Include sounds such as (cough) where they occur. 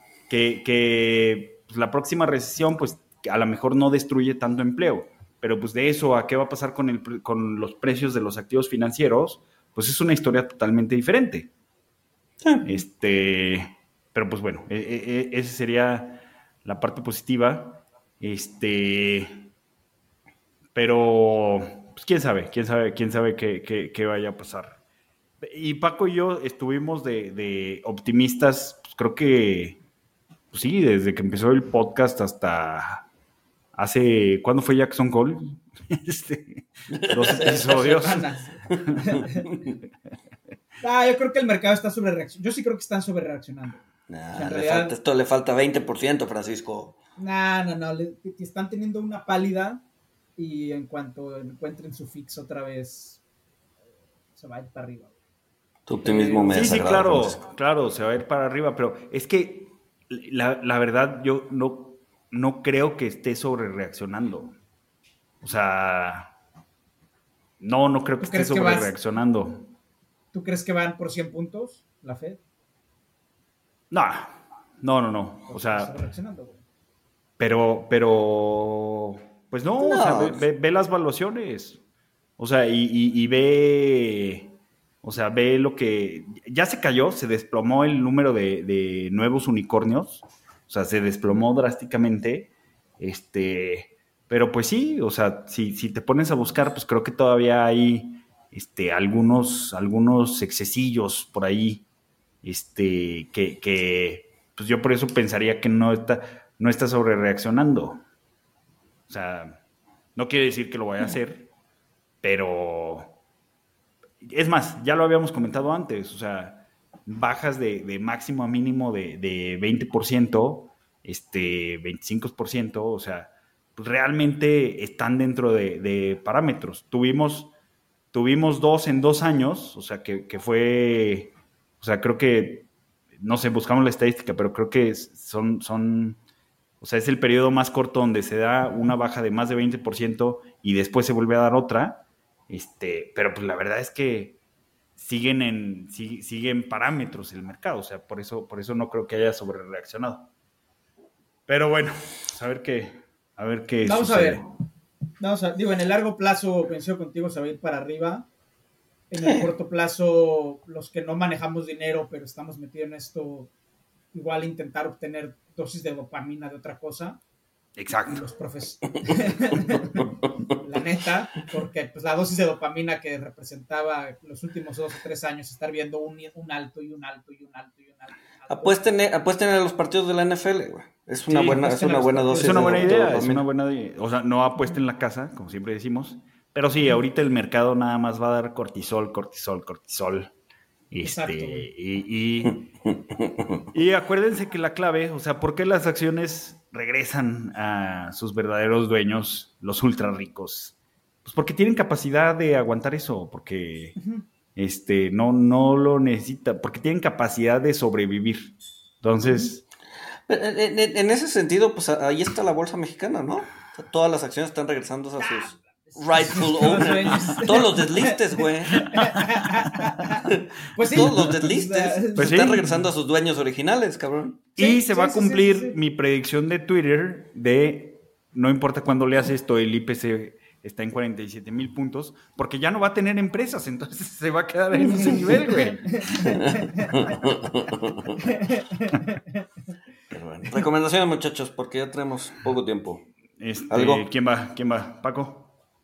que, que pues, la próxima recesión, pues a lo mejor no destruye tanto empleo, pero pues de eso a qué va a pasar con, el, con los precios de los activos financieros, pues es una historia totalmente diferente. Este, pero pues bueno, e, e, e, esa sería la parte positiva. Este, pero pues quién sabe, quién sabe, quién sabe qué, qué, vaya a pasar. Y Paco y yo estuvimos de, optimistas, pues creo que, pues sí, desde que empezó el podcast hasta hace, ¿cuándo fue Jackson Cole? (laughs) Este, dos (laughs) episodios. (laughs) ah, yo creo que el mercado está sobre reaccionando. Yo sí creo que están sobre reaccionando. esto le falta 20%, Francisco. No, no, no. están teniendo una pálida y en cuanto encuentren su fix otra vez, se va a ir para arriba. Tu optimismo me Sí, sí, claro, claro, se va a ir para arriba, pero es que la, la verdad yo no, no creo que esté sobre reaccionando. O sea, no, no creo que esté sobre reaccionando. ¿Tú crees que van por 100 puntos la Fed? No, no, no, no. O sea, pero, pero pues no, O sea, ve, las valuaciones. O sea, y, ve. O sea, ve lo que. Ya se cayó, se desplomó el número de, nuevos unicornios. O sea, se desplomó drásticamente. Este. Pero pues sí, o sea, si, si te pones a buscar, pues creo que todavía hay este, algunos, algunos excesillos por ahí. Este, que, que, pues yo por eso pensaría que no está, no está sobre reaccionando. O sea, no quiere decir que lo vaya a hacer, pero es más, ya lo habíamos comentado antes, o sea, bajas de, máximo a mínimo de, 20%, este, 25%, o sea, pues realmente están dentro de, parámetros. Tuvimos, tuvimos dos en dos años, o sea, que, que, fue, o sea, creo que, no sé, buscamos la estadística, pero creo que son, son o sea, es el periodo más corto donde se da una baja de más de 20% y después se vuelve a dar otra. Este, pero pues la verdad es que siguen en siguen parámetros el mercado, o sea, por eso por eso no creo que haya sobre reaccionado. Pero bueno, pues, a ver qué a ver qué Vamos a ver. Vamos a, digo, en el largo plazo pensé contigo se va a ir para arriba. En el corto plazo, los que no manejamos dinero, pero estamos metidos en esto, igual intentar obtener dosis de dopamina de otra cosa. Exacto. Los profes (laughs) (laughs) neta, porque pues la dosis de dopamina que representaba los últimos dos o tres años, estar viendo un, un alto y un alto y un alto y un alto. Apuesten, apuesten a los partidos de la NFL, güey. Es una buena, es una buena dosis. Es una buena idea, es una buena O sea, no apuesten la casa, como siempre decimos. Pero sí, ahorita el mercado nada más va a dar cortisol, cortisol, cortisol. Este, y, y, acuérdense que la clave, o sea, ¿por qué las acciones regresan a sus verdaderos dueños, los ultra ricos? Pues porque tienen capacidad de aguantar eso, porque este, no, no lo necesita, porque tienen capacidad de sobrevivir. Entonces. En, ese sentido, pues ahí está la bolsa mexicana, ¿no? todas las acciones están regresando a sus rightful (laughs) owner. Todos los deslistes, güey. (laughs) Pues sí. Todos los deslistes. Pues están regresando a sus dueños originales, cabrón. y se va a cumplir mi predicción de Twitter de no importa cuándo leas esto, el IPC está en 47 mil puntos, porque ya no va a tener empresas, (laughs) entonces se va a quedar en ese nivel, güey. Recomendaciones, muchachos, porque ya tenemos poco tiempo. Este, ¿Quién va? ¿Quién va? ¿Paco?